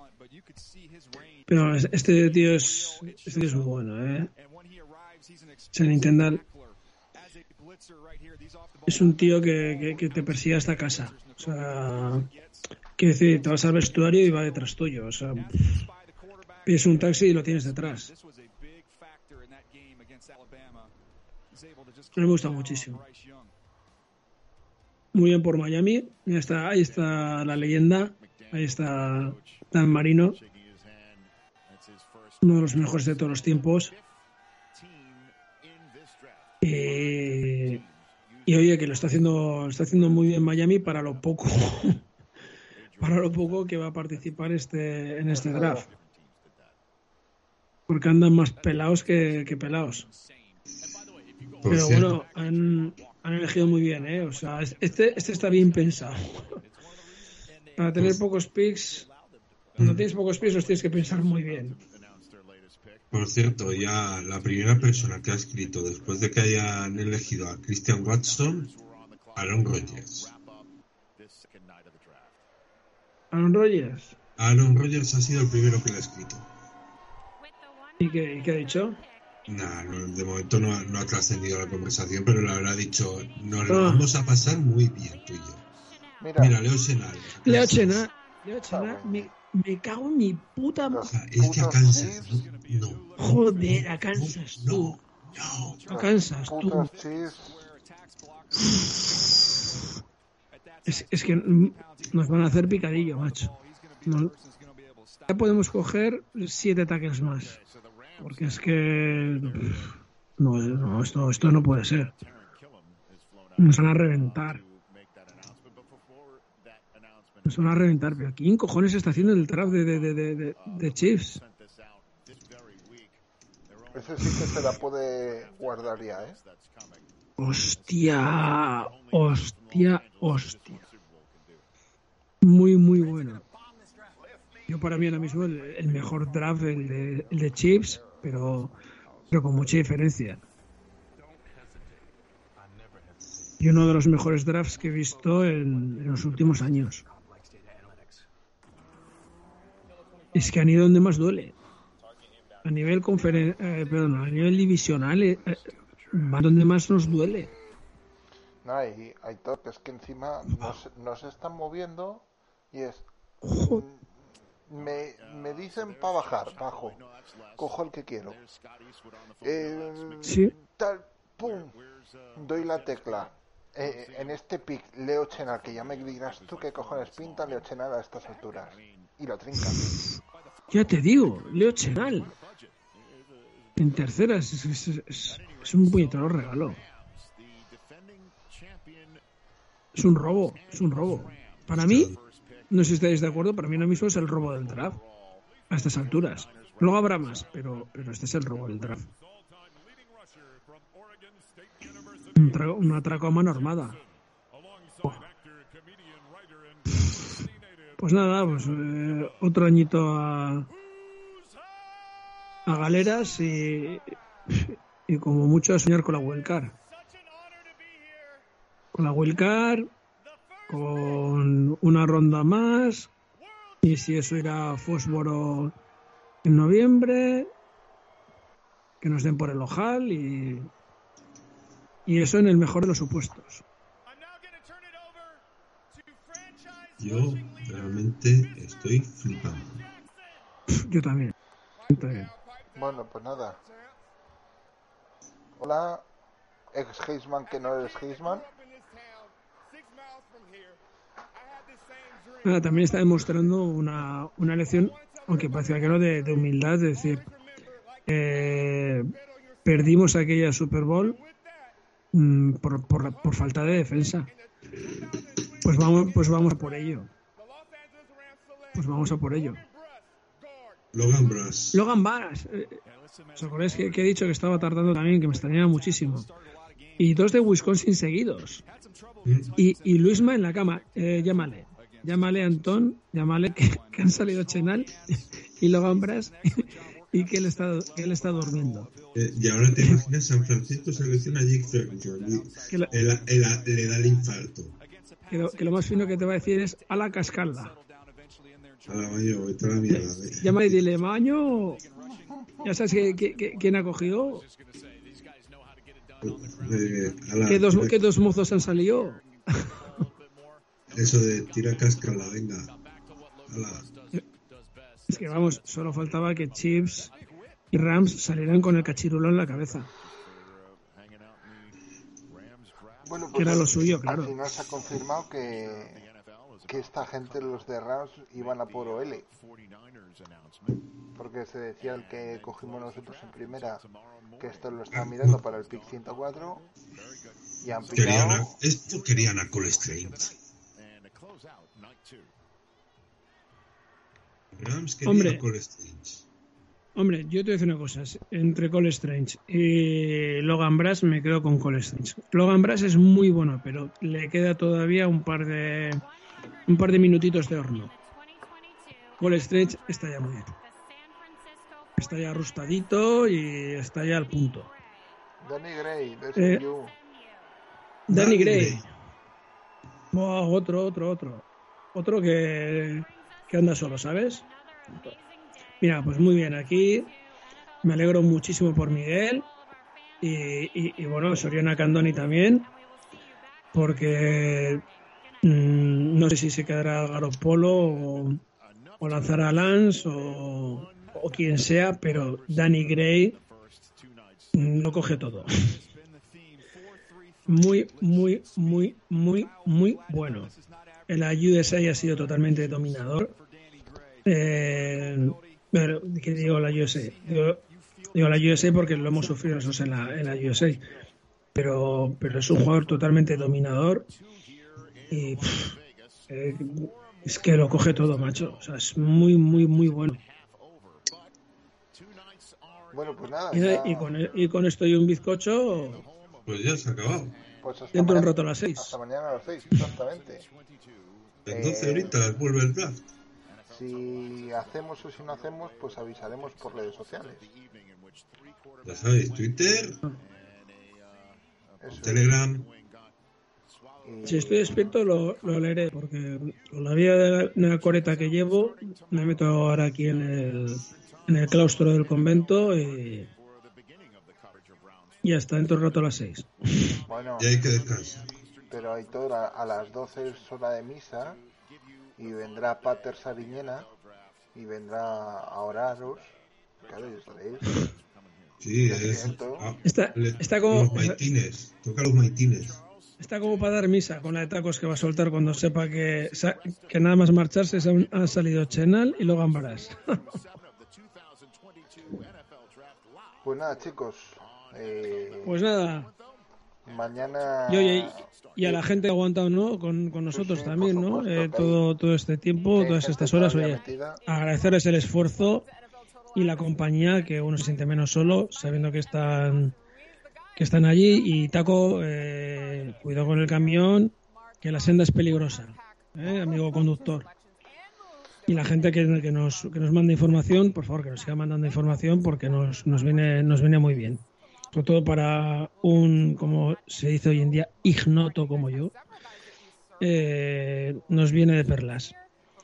pero es- este tío es este tío es muy bueno eh Channing Tindall es un tío que, que, que te persigue hasta casa o sea quiere decir te vas al vestuario y va detrás tuyo o sea pides un taxi y lo tienes detrás me gusta muchísimo muy bien por Miami. Ahí está, ahí está la leyenda. Ahí está Dan Marino. Uno de los mejores de todos los tiempos. Y, y oye, que lo está haciendo, lo está haciendo muy bien Miami para lo poco, para lo poco que va a participar este, en este draft. Porque andan más pelados que, que pelados. Por Pero cierto. bueno, han, han elegido muy bien, ¿eh? O sea, es- este, este está bien pensado. Para tener pocos picks, cuando tienes pocos picks los tienes que pensar muy bien. Por cierto, ya la primera persona que ha escrito después de que hayan elegido a Christian Watson, Aaron Rodgers. Aaron Rodgers. Aaron Rodgers ha sido el primero que le ha escrito. ¿Y qué, y qué ha dicho? Nah, no, de momento no, ha- no ha trascendido la conversación, pero le habrá dicho, nos lo Ah. vamos a pasar muy bien tú y yo. Mira, Mira, Leo Senal. Leo Chena, Leo Chena, me, me cago en mi puta ma- Es que a Kansas, no. Joder, a Kansas, tú. A Kansas, tú. Es, es que nos van a hacer picadillo, macho. No- ya podemos coger siete tackles más. Porque es que. No, no, esto, esto no puede ser. Nos van a reventar. Nos van a reventar. Pero ¿quién cojones está haciendo el draft de, de, de, de, Chiefs? ese sí que se la puede guardar ya, ¿eh? Hostia, hostia, hostia. Muy, muy bueno. Yo para mí ahora mismo el, el mejor draft el de, el de Chips, pero, pero con mucha diferencia. Y uno de los mejores drafts que he visto en, en los últimos años. Es que han ido donde más duele. A nivel conferen eh, perdón, a nivel divisional eh, eh, van donde más nos duele. No, hay, hay toques que encima no se, no se están moviendo y es... Me, me dicen para bajar, bajo. Cojo el que quiero. Eh, Sí. Tal, pum. Doy la tecla. Eh, en este pick, Leo Chenal, que ya me dirás tú qué cojones pinta Leo Chenal a estas alturas. Lo. Ya te digo, Leo Chenal. En tercera es, un puñetero regalo. Es un robo, es un robo. Para mí, no sé si estáis de acuerdo, para mí ahora mismo es el robo del draft. A estas alturas. Luego habrá más, pero, pero este es el robo del draft. Un atraco a mano armada. Pues nada, pues eh, otro añito a, a galeras y, y como mucho a soñar con la wildcard. Con la wildcard, con una ronda más y si eso irá a Fósforo en noviembre, que nos den por el ojal y, y eso en el mejor de los supuestos. Yo realmente estoy flipando. Yo también. Yo también. Bueno, pues nada. Hola, ex Heisman que no eres Heisman. Nada, también está demostrando una, una lección, aunque parecía que no, de, de humildad, es decir, eh, perdimos aquella Super Bowl mm, por, por, por falta de defensa. Pues vamos, pues vamos a por ello. Pues vamos a por ello. Logan Brass. Logan Varas, eh, ¿os acordáis que, que he dicho que estaba tardando también, que me extrañaba muchísimo? Y dos de Wisconsin seguidos. Y, y Luisma en la cama, eh, llámale. Llámale a Antón, llámale que, que han salido Chenal y Logan Brass y que él está, que él está durmiendo. Eh, y ahora te imaginas San Francisco selecciona a Jake él- le da el infarto. Que lo, que lo más fino que te va a decir es a la cascalda. A la mayo, vete a la mierda. Llámale y dile, maño. Ya sabes que, que- que- quién ha cogido. Eh, la- ¿Qué dos, qué dos mozos han salido? Eso de tira cascala, venga. A la- Es que vamos, solo faltaba que Chips y Rams salieran con el cachirulo en la cabeza. Bueno, que era lo suyo, Al claro. final se ha confirmado que, que esta gente, los de Rams, iban a por OL. Porque se decía el que cogimos nosotros en primera, que esto lo están mirando para el pick 104. Y han Querían a, pillado. esto querían a Cole Strange. Rams quería Hombre. a Cole Strange. Hombre, yo te voy a decir una cosa. Entre Cole Strange y Logan Brass me quedo con Cole Strange. Logan Brass es muy bueno, pero le queda todavía un par de un par de minutitos de horno. Cole Strange está ya muy bien. Está ya arrustadito y está ya al punto. Danny Gray, Eh. Danny Gray. Buah, otro, otro, otro. Otro que, que anda solo, ¿sabes? Mira, pues muy bien, aquí me alegro muchísimo por Miguel y, bueno, Soriana Candoni también, porque mm, no sé si se quedará Garopolo o, o lanzará Lance o, quien sea, pero Danny Gray mm, lo coge todo. Muy, muy, muy, muy, muy bueno. En la USA ha sido totalmente dominador. Eh, pero, ¿qué digo la USA? Digo, digo la USA porque lo hemos sufrido nosotros en la, en la USA. Pero, pero es un jugador totalmente dominador y pff, eh, es que lo coge todo, macho. O sea, es muy, muy, muy bueno. Bueno, pues nada. Y, ya- y con, y con esto y un bizcocho, Pues ya se ha acabado. pues dentro de un mañana- rato a las seis. Hasta mañana a las 6, exactamente. Entonces Eh, ahorita vuelve el draft. Si hacemos o si no hacemos, pues avisaremos por redes sociales. Ya sabéis, Twitter, Eso. Telegram. Si estoy despierto lo, lo leeré porque con la vida de la, de la coreta que llevo me meto ahora aquí en el, en el claustro del convento y, y hasta dentro de un rato a las seis. Bueno, Y hay que descansar. pero Aitor, a, a las 12 es hora de misa y vendrá Pater Sariñena y vendrá a oraros. Claro, y estaréis. Sí, es. ah, Está, le- está como Los maitines. Toca los maitines. está como para dar misa con la de tacos que va a soltar cuando sepa que, que nada más marcharse han, han salido Chenal y Logan Baras. Pues nada, chicos. eh, pues nada, mañana. y oye, y a la gente que ha aguantado ¿no? con, con nosotros sí, también, ¿no? Eh, todo, todo este tiempo, todas estas horas, oye, metida. agradecerles el esfuerzo y la compañía, que uno se siente menos solo, sabiendo que están que están allí. Y Taco, eh, cuidado con el camión, que la senda es peligrosa, ¿eh, amigo conductor. Y la gente que, que nos, que nos manda información, por favor, que nos siga mandando información porque nos, nos, viene, nos viene muy bien. Sobre todo para un, como se dice hoy en día, ignoto como yo, eh, nos viene de perlas.